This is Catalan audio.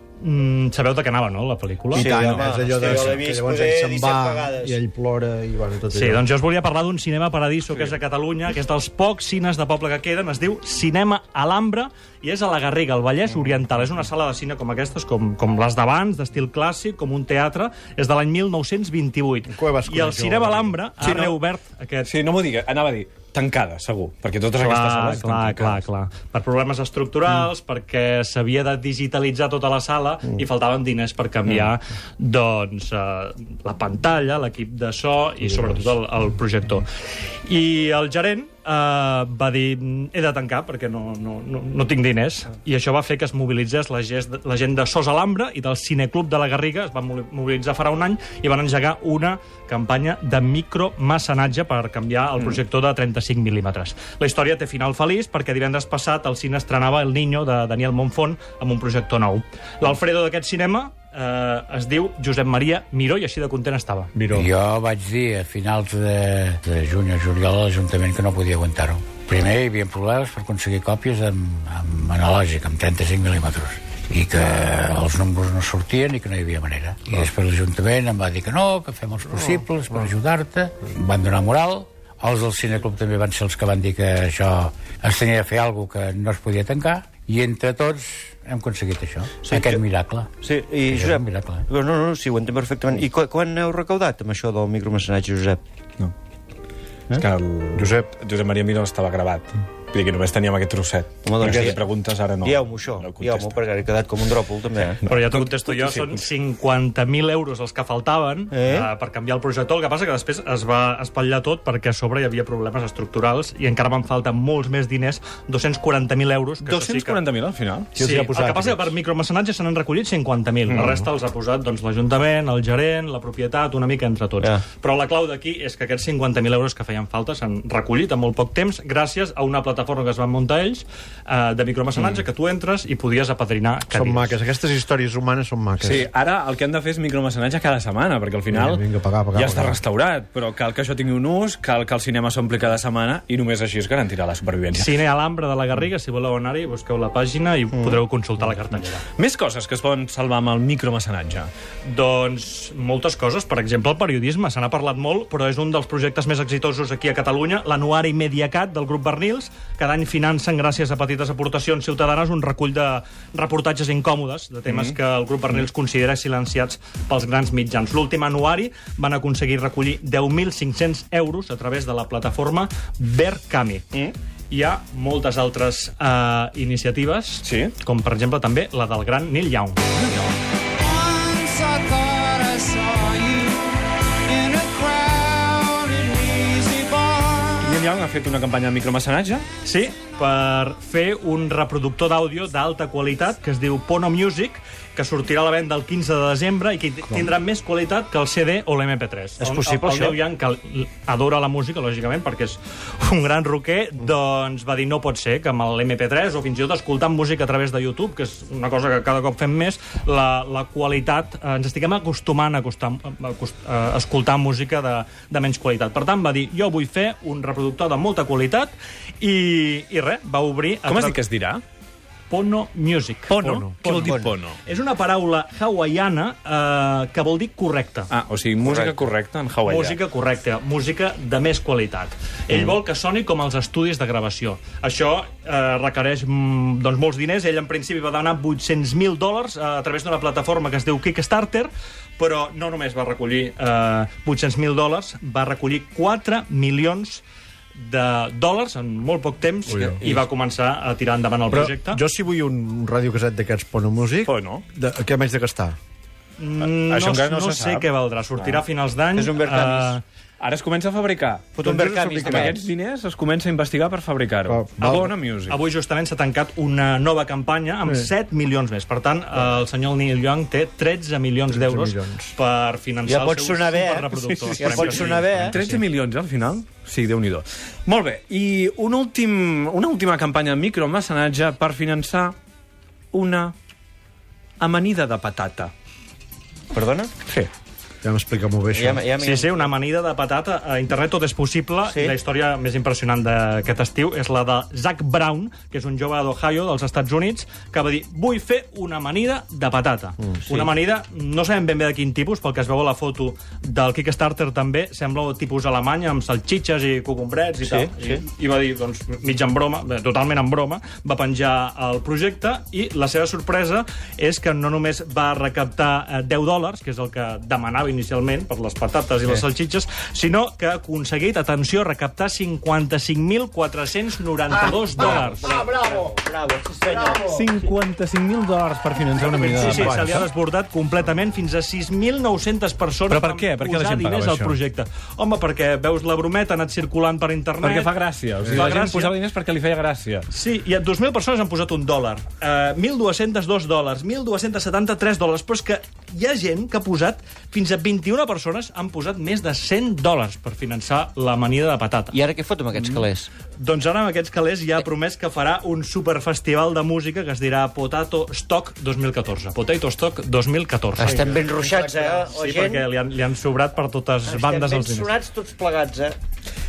Uh, mm, sabeu de què anava, no, la pel·lícula? I tant, home, és allò de... és que jo l'he que vist llavors poder ell se'n 17 va vegades. i ell plora i bueno, tot Sí, allò. doncs jo us volia parlar d'un cinema paradiso que és a Catalunya, que és dels pocs cines de poble que queden, es diu Cinema Alhambra i és a la Garriga, al Vallès Oriental. És una sala de cine com aquestes, com, com les d'abans, d'estil clàssic, com un teatre, és de l'any 1928. Cuevas I el coneix, Cinema Alhambra ha Sí, no? reobert aquest Sí, no m'ho digui, anava a dir, tancada, segur, perquè totes aquestes Clar, sales estan clar, clar, tancades. clar. Per problemes estructurals, mm. perquè s'havia de digitalitzar tota la sala mm. i faltaven diners per canviar mm. doncs, eh, la pantalla, l'equip de so i sobretot el, el projector. I el gerent eh, va dir "Mm, he de tancar perquè no, no, no, no tinc diners i això va fer que es mobilitzés la, gest, la gent de Sos Alhambra i del Cineclub de la Garriga es van moli- mobilitzar farà un any i van engegar una campanya de micromecenatge per canviar el projector de 35 mil·límetres. La història té final feliç perquè divendres passat al cine estrenava El Niño de Daniel Monfont amb un projector nou. L'Alfredo d'aquest cinema eh, es diu Josep Maria Miró i així de content estava. Miró. Jo vaig dir a finals de, de juny o juliol a l'Ajuntament que no podia aguantar-ho. Primer hi havia problemes per aconseguir còpies amb, amb analògic, amb 35 mil·límetres i que els números no sortien i que no hi havia manera. I després l'Ajuntament em va dir que no, que fem els Oh, possibles per ajudar-te. Em van donar moral. Els del Cineclub també van ser els que van dir que això es tenia de fer alguna que no es podia tancar. I entre tots hem aconseguit això, Sí, sí, aquest jo- jo... miracle. Sí, i Això és Josep... un miracle, eh? No, no, no, sí, ho entenc perfectament. I quan, quan heu recaudat amb això del micromecenatge, Josep? És que el Josep. Josep Maria Miró estava gravat. Vull dir que només teníem aquest trosset. Home, doncs Però si ja- li preguntes ara no. Dieu-m'ho, això. No Dieu-m'ho, contesta. perquè he quedat com un dròpol, també. Eh? Però ja t'ho contesto jo, són 50.000 euros els que faltaven Eh? eh? uh, per canviar el projector. El que passa que després es va espatllar tot perquè a sobre hi havia problemes estructurals i encara van faltar molts més diners, 240.000 euros. Que això sí que- 240.000 al final? Qui els Sí, hi el ha que posat, passa que aquests? per micromecenatge se n'han recollit 50.000. La resta els ha posat doncs, l'Ajuntament, el gerent, la propietat, una mica entre tots. Ja. Però la clau d'aquí és que aquests 50.000 euros que feien falta s'han recollit en molt poc temps gràcies a una plataforma que es van muntar ells eh, de micromecenatge que tu entres i podies apadrinar Mm. Són cadires. maques. Aquestes històries humanes són maques. Sí, ara el que hem de fer és micromecenatge cada setmana, perquè al final Vinga, vinga, pagar, pagar, ja està pagar. restaurat, però cal que això tingui un ús, cal que el cinema s'ompli cada setmana i només així es garantirà la supervivència. Cine Alhambra de la Garriga, si voleu anar-hi, busqueu la pàgina i podreu consultar la cartellera. Més coses que es poden salvar amb el micromecenatge. Doncs moltes coses, per exemple el periodisme, se n'ha parlat molt, però és un dels projectes més exitosos aquí a Catalunya, l'anuari Mediacat del grup Bernils, Cada any financen, gràcies a petites aportacions ciutadanes, un recull de reportatges incòmodes, de temes que el grup Bernils considera silenciats pels grans mitjans. L'últim anuari van aconseguir recollir 10.500 euros a través de la plataforma Verkami. Hi ha moltes altres eh, iniciatives, Sí. com per exemple també la del gran Neil Young. Once I thought I saw you in a crowded music bar. Neil Young ha fet una campanya de micromecenatge. Sí, per fer un reproductor d'àudio d'alta qualitat que es diu Pono Music, que sortirà a la venda el 15 de desembre i que tindrà més qualitat que el CD o l'MP3. És possible, el, el això? Neil Young, que l- adora la música, lògicament, perquè és un gran roquer, doncs va dir no pot ser que amb l'MP3 o fins i tot escoltant música a través de YouTube, que és una cosa que cada cop fem més, la, la qualitat, eh, ens estiguem acostumant a, acostar, a, acost- a escoltar música de, de menys qualitat. Per tant, va dir, jo vull fer un reproductor de molta qualitat i, i res, va obrir... a Com es tra- diu que es dirà? Pono Music. Què vol dir pono? És una paraula hawaiana eh, que vol dir correcta. Ah, o sigui, música correcta en hawaià. Música correcta, música de més qualitat. Ell vol que soni com els estudis de gravació. Això eh, requereix mm, doncs, molts diners. Ell, en principi, va demanar 800.000 dòlars eh, a través d'una plataforma que es diu Kickstarter, però no només va recollir eh, 800.000 dòlars, va recollir 4 milions de dòlars en molt poc temps Ui, i va començar a tirar endavant el Però projecte. jo si vull un radiocaset d'aquests Pono Music... Pono. De, què m'haig de gastar? Mm, Això no, encara no no, se sé sap. què valdrà. Sortirà a finals d'any. eh, És un Bertamis. Ara es comença a fabricar. Fot un Doncs Verkami. és Amb aquests diners es comença a investigar per fabricar-ho. Va, A va. Bona Music. Avui justament s'ha tancat una nova campanya amb 7 milions més. Per tant, eh, el senyor Neil Young té 13 milions d'euros milions. per finançar Ja el pot seu sonar bé, eh? superreproductor. Sí, sí, ja pot sonar bé, eh? 13 milions al final? Sí, déu nhi Molt bé, i un últim, una última campanya de micromecenatge per finançar una amanida de patata. Perdona? Sí. Ja m'explica-m'ho bé, això. Ja, m- ja, Sí, sí, una amanida de patata. A internet tot és possible. Sí. Sí. La història més impressionant d'aquest estiu és la de Zach Brown, que és un jove d'Ohio, dels Estats Units, que va dir, vull fer una amanida de patata. Mm, sí. Una amanida, no sabem ben bé de quin tipus, pel que es veu a la foto del Kickstarter també, sembla tipus alemanya, amb salxitxes i cocombrets i Sí, tal. sí. I, I va dir, doncs, mig en broma, bé, totalment en broma, va penjar el projecte i la seva sorpresa és que no només va recaptar eh, 10 dòlars, que és el que demanava inicialment per les patates i les salxitxes, sinó que ha aconseguit, atenció, recaptar Ah, 55.492 dòlars. Bravo, bravo, sí senyor. 55.000 dòlars per finançar una amanida Sí, de sí, se patata. li ha desbordat completament fins a 6.900 persones Però per van què? Per què la posar gent pagava diners al això? projecte. Home, perquè veus la brometa ha anat circulant per internet... Perquè fa gràcia. O sigui, Fa la gent gràcia. posava diners perquè li feia gràcia. Sí, i 2.000 persones han posat un dòlar, eh, 1.202 dòlars, 1.273 dòlars, però és que hi ha gent que ha posat, fins a 21 persones han posat més de 100 dòlars per finançar l'amanida de patata. I ara què fot amb aquests calés? Doncs ara amb aquests calés ja ha promès que farà un superfestival de música que es dirà Potato Stock 2014. Potato Stock 2014. Estem ben ruixats, eh? La Sí, gent... perquè li han, li han sobrat per totes bandes Estem els ben diners. sonats tots plegats, eh?